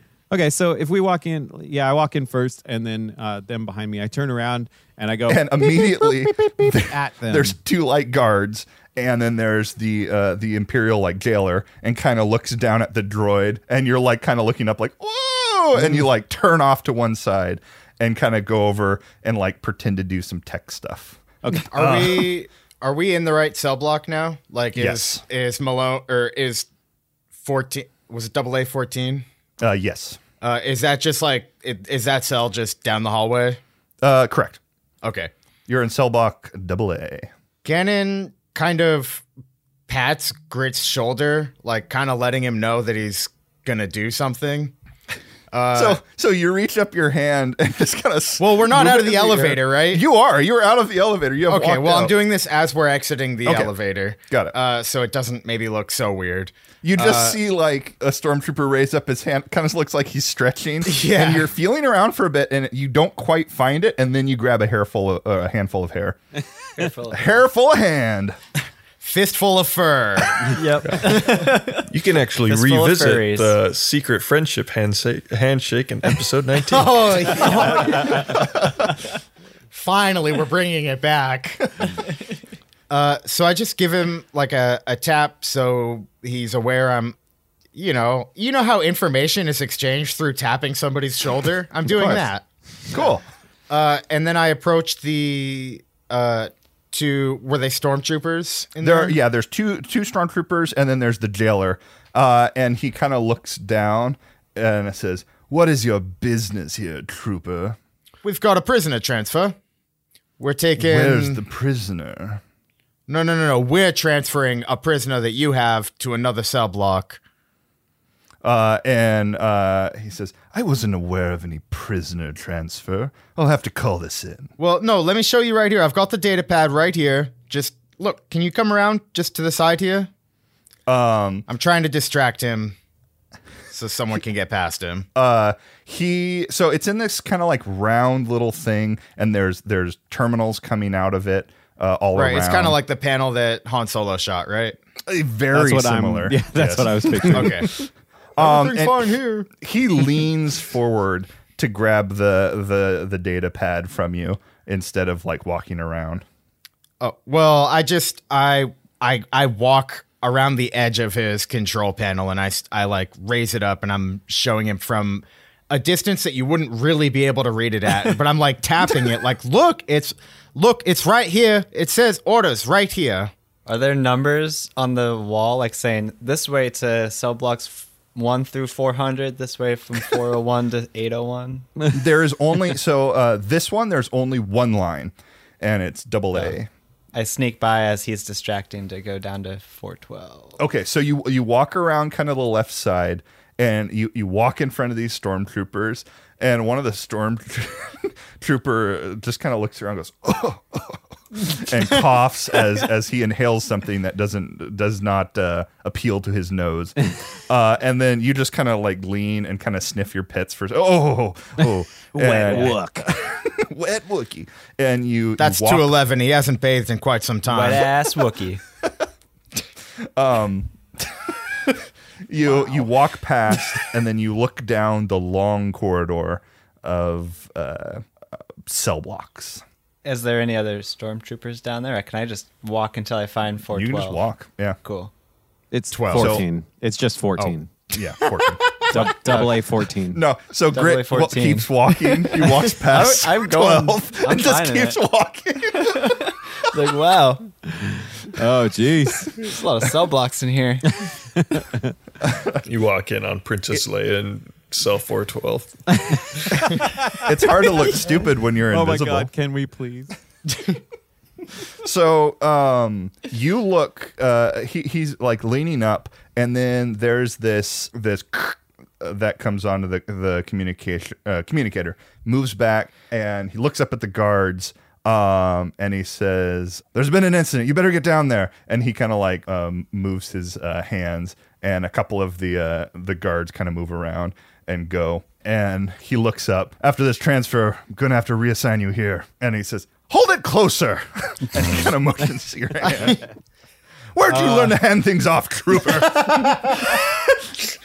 Okay, so if we walk in, yeah, I walk in first, and then uh, them behind me. I turn around and I go And immediately there- at them. there's two light guards, and then there's the uh, the imperial like jailer, and kind of looks down at the droid, and you're like kind of looking up like whoa, and you like turn off to one side and kind of go over and like pretend to do some tech stuff. Are we are we in the right cell block now? Like, is Yes. is Malone or is fourteen? Was it double A fourteen? Uh, yes, Uh, is that just like it, is that cell just down the hallway? uh, correct. Okay, You're in cell block double A. Gannon kind of pats Grit's shoulder, like kind of letting him know that he's gonna do something. so so you reach up your hand and just kind of Uh, Well, we're not out of the elevator, right? you are you're out of the elevator you have okay, walked well, I'm out. doing this as we're exiting the Okay. elevator. Got it. Uh, so it doesn't maybe look so weird. you just uh, see like a stormtrooper raise up his hand kind of looks like he's stretching yeah and you're feeling around for a bit and you don't quite find it and then you grab a hairful of, uh, a handful of hair hairful of hand Fistful of fur. Yep. You can actually Fistful of furries. revisit the secret friendship handshake, handshake in episode 19. oh, yeah. Finally, we're bringing it back. uh, so I just give him like a, a tap so he's aware I'm, you know, you know how information is exchanged through tapping somebody's shoulder? I'm doing course. that. cool Uh, and then I approached the uh, two. Were they stormtroopers? In There, there, are, yeah. There's two two stormtroopers, and then there's the jailer. Uh, and he kind of looks down and says, "What is your business here, trooper? We've got a prisoner transfer. We're taking. Where's the prisoner?" no, no, no, no. We're transferring a prisoner that you have to another cell block. Uh, and uh, he says, "I wasn't aware of any prisoner transfer. I'll have to call this in." Well, no. Let me show you right here. I've got the data pad right here. Just look. Can you come around just to the side here? Um, I'm trying to distract him so someone can get past him. uh he so it's in this kind of like round little thing and there's there's terminals coming out of it uh, all right. around It's kind of like the panel that Han Solo shot. Right. Uh, very that's what similar I'm. Yeah, that's Yes. what I was picturing. Okay. Um, Everything's and- fine here. he leans forward to grab the the the data pad from you instead of like walking around. Oh, well, I just I I I walk around the edge of his control panel and I s- I, like raise it up and I'm showing him from a distance that you wouldn't really be able to read it at, but I'm like tapping it like look, it's look, it's right here. It says orders right here. Are there numbers on the wall like saying this way to cell blocks f- 1 through 400, this way from 401 to 801? There is only so uh, this one. There's only one line, and it's double A. I sneak by as he's distracting to go down to 412. Okay, so you you walk around kind of the left side, and you you walk in front of these stormtroopers, and one of the storm trooper just kind of looks around, and goes, oh, and coughs as as he inhales something that doesn't does not uh, appeal to his nose, uh, and then you just kind of like lean and kind of sniff your pets for oh oh, oh and- Look. wet Wookie, and you you That's walk- two eleven. He hasn't bathed in quite some time. Wet ass Wookie. you you walk past and then you look down the long corridor of uh, uh, cell blocks. Is there any other stormtroopers down there? Or can I just walk until I find four You twelve? can just walk. Yeah. Cool. It's 12. 14. it's just 14. Yeah. 14. Dou- double A 14. No, so Double Grit A14. wa- keeps walking. He walks past I'm going- 12 I'm and just finding keeps it. walking. Like wow, Oh, jeez. there's a lot of cell blocks in here. You walk in on Princess Leia and cell 412. It's hard to look stupid when you're Oh, my invisible. God. Can we please? So um, you look. Uh, he, he's like leaning up, and then there's this this that comes onto the the communication uh, communicator. Moves back, and he looks up at the guards. Um, and he says, "There's been an incident. You better get down there." And he kind of like um, moves his uh, hands, and a couple of the uh, the guards kind of move around and go. And he looks up. After this transfer, I'm gonna have to reassign you here. And he says, "Hold it closer." and he kind of motions to your hand. Where'd you learn to hand things off, trooper?